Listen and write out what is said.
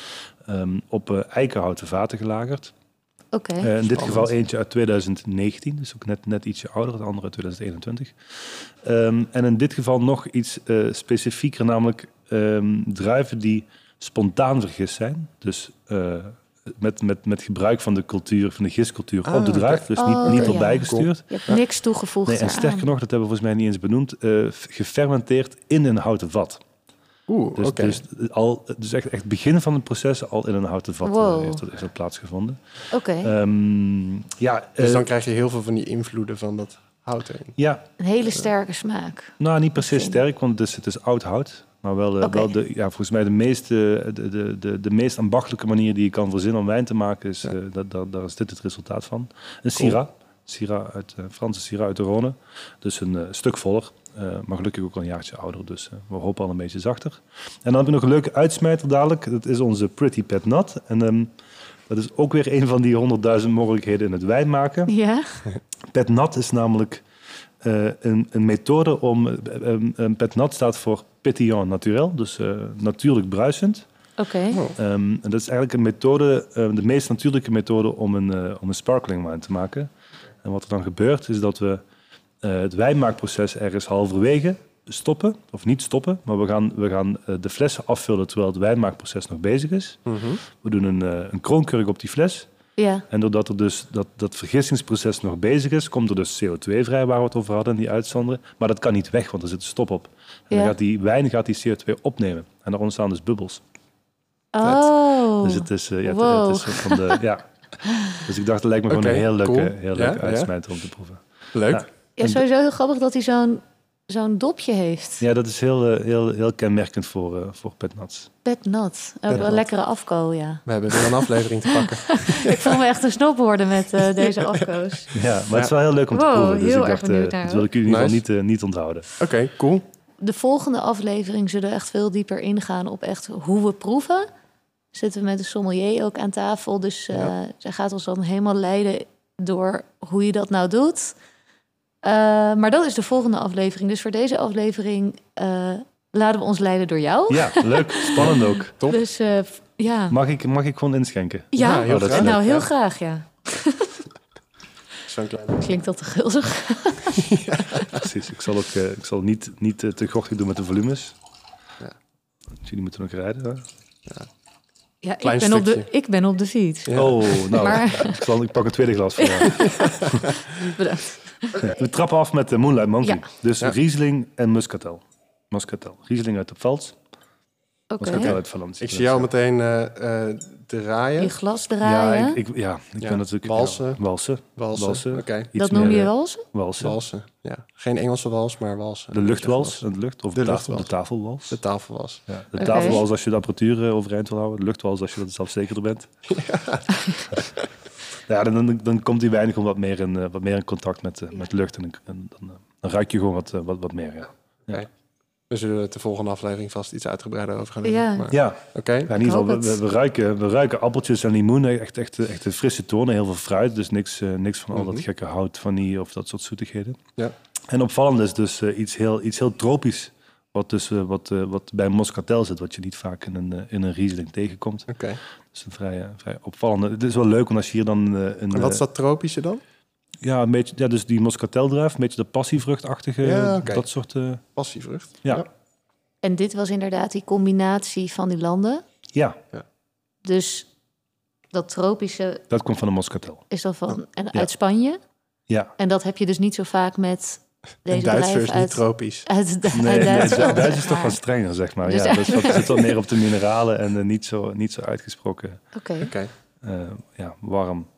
Ehm, op eh, eikenhouten vaten gelagerd. oké. Eh, in dit Spannend. geval eentje uit 2019, dus ook net, net ietsje ouder, het andere uit 2021. Ehm, en in dit geval nog iets eh, specifieker, namelijk ehm, druiven die spontaan vergist zijn. Dus eh, met, met, met gebruik van de cultuur, van de gistcultuur Ah, op de druif, oké. dus niet, Oh, niet ja. erbij gestuurd. Je hebt niks toegevoegd Nee, en eraan. sterker nog, dat hebben we volgens mij niet eens benoemd, eh, gefermenteerd in een houten vat. Oeh, Dus, oké. dus, al, dus echt, echt begin van het proces al in een houten vat eh, Wow. heeft, dat, heeft dat plaatsgevonden. Oké, Ehm, ja, Dus eh, dan krijg je heel veel van die invloeden van dat hout erin. ja, een hele sterke smaak. nou niet precies Oké. sterk, want dus het is, het is oud hout. Maar wel, eh, Oké. wel de, ja, volgens mij de, meeste, de, de, de, de meest ambachtelijke manier die je kan verzinnen om wijn te maken, is, Ja. eh, dat, dat, daar is dit het resultaat van. Een Syrah, Syrah uit, eh, Franse Syrah uit de Rhône. Dus een eh, stuk voller, eh, maar gelukkig ook al een jaartje ouder. Dus eh, we hopen al een beetje zachter. En dan heb je nog een leuke uitsmijter dadelijk. Dat is onze Pretty Pet Nat. En ehm, dat is ook weer een van die honderdduizend mogelijkheden in het wijn maken. Ja, Pet nat is namelijk eh, een, een methode om... eh, eh, eh, pet nat staat voor pétillant naturel, dus eh, natuurlijk bruisend. oké. Ehm, en dat is eigenlijk een methode, eh, de meest natuurlijke methode om een, eh, om een sparkling wine te maken. En wat er dan gebeurt is dat we eh, het wijnmaakproces ergens halverwege stoppen. Of niet stoppen, maar we gaan, we gaan eh, de flessen afvullen terwijl het wijnmaakproces nog bezig is. Mhm. We doen een, eh, een kroonkurk op die fles. Ja, En doordat er dus dat, dat vergissingsproces nog bezig is, komt er dus CO2 vrij, waar we het over hadden, en die uitzonderen. Maar dat kan niet weg, want er zit een stop op. En Ja. dan gaat die wijn gaat die CO2 opnemen. En daar ontstaan dus bubbels. oh. Dus het is, eh, ja, het- Wow. het is een soort van de, ja. Dus ik dacht, dat lijkt me gewoon Oké, een heel leuke, cool. heel Ja, leuke ja. uitsmijter om te proeven. Leuk. Ja. ja, sowieso heel grappig dat hij zo'n zo'n dopje heeft. Ja, dat is heel, eh, heel, heel kenmerkend voor, eh, voor Petnats. Pet nat. Ook wel nat. lekkere afko, ja. We hebben weer een aflevering te pakken. Ik voel me echt een snob worden met eh, deze afko's. Ja, maar het is wel heel leuk om Wow, te proeven. Dus heel ik erg dacht, eh, benieuwd naar, dat wil ik jullie in ieder geval Nice. niet, eh, niet onthouden. Oké, cool. De volgende aflevering zullen we echt veel dieper ingaan op echt hoe we proeven. Zitten we met de sommelier ook aan tafel. Dus eh, Ja. zij gaat ons dan helemaal leiden door hoe je dat nou doet. Eh, maar dat is de volgende aflevering. Dus voor deze aflevering eh, laten we ons leiden door jou. Ja, leuk. Spannend ook. top. Dus eh, f- ja. Mag ik, mag ik gewoon inschenken? ja, Ja, heel Oh, dat is graag. nou heel Ja. graag, ja. Zo'n klein. Klinkt dat te gulzig? Precies. Ik zal, ook, eh, ik zal niet, niet eh, te gochtig doen met de volumes. Ja. Want Jullie moeten nog rijden. Hè? Ja, ik Klein ben, op de, stukje. ik ben op de fiets. Ja. Oh, nou. Maar- Ik, zal, ik pak een tweede glas voor jou. Bedankt. We trappen af met de Moonlight Monkey. Ja. Dus Ja. Riesling en Muscatel. Muscatel. Riesling uit de Pfalz. Oké. Muscatel uit Valencia. Ik zie jou meteen eh, eh, draaien. Je glas Ja, draaien. ik, ik, ja, ik Ja. ben natuurlijk... Walsen. ja, walsen. Walsen. Walsen. Oké. Iets dat noem meer, je eh, walsen? Walsen. Walsen. Ja. Geen Engelse wals, maar walsen. De luchtwals. en De lucht, of De de, tafel, luchtwals. de tafelwals. De tafelwals. Ja, de Oké. tafelwals als je de apparatuur eh, overeind wil houden. De luchtwals als je dat zelfzekerder bent. Ja, dan, dan, dan komt die wijn gewoon wat meer in, eh, wat meer in contact met, eh, met lucht. En, dan- en dan, eh, dan ruik je gewoon wat, eh, wat, wat meer. Ja, We zullen het de volgende aflevering vast iets uitgebreider over gaan doen. Ja. maar- ja Oké. Ja, in ieder Ik geval, hoop we, we, het. we ruiken, we ruiken appeltjes en limoenen. Echt, echt, echt een frisse tonen, heel veel fruit. Dus niks, eh, niks van al Mhm. dat gekke hout, vanille of dat soort zoetigheden. Ja. En opvallend is dus eh, iets, heel, iets heel tropisch. Wat, dus, eh, wat, eh, wat bij Moscatel zit, wat je niet vaak in een, eh, in een Riesling tegenkomt. Oké. Dus een vrij, eh, vrij opvallende. Het is wel leuk, want als je hier dan... eh, een, En wat eh, is dat tropische dan? Ja, een beetje, ja, dus die Moscateldruif, een beetje de passievruchtachtige, Ja, oké. dat soort... eh, Passievrucht. ja. Ja. Ja. En dit was inderdaad die combinatie van die landen. Dus dat tropische dat komt van de Moscatel. is dan van en Oh, Ja. uit Spanje. Ja. En dat heb je dus niet zo vaak met En deze Duitser bedrijven is uit, niet tropisch. uit, Du- Nee, uit nee, Duitsland. Duits is zeg toch maar. wat strenger, zeg maar. Dus ja, ja. dat zat- zit wel meer op de mineralen en eh, niet, zo, niet zo uitgesproken Oké. Oké. eh, ja, warm.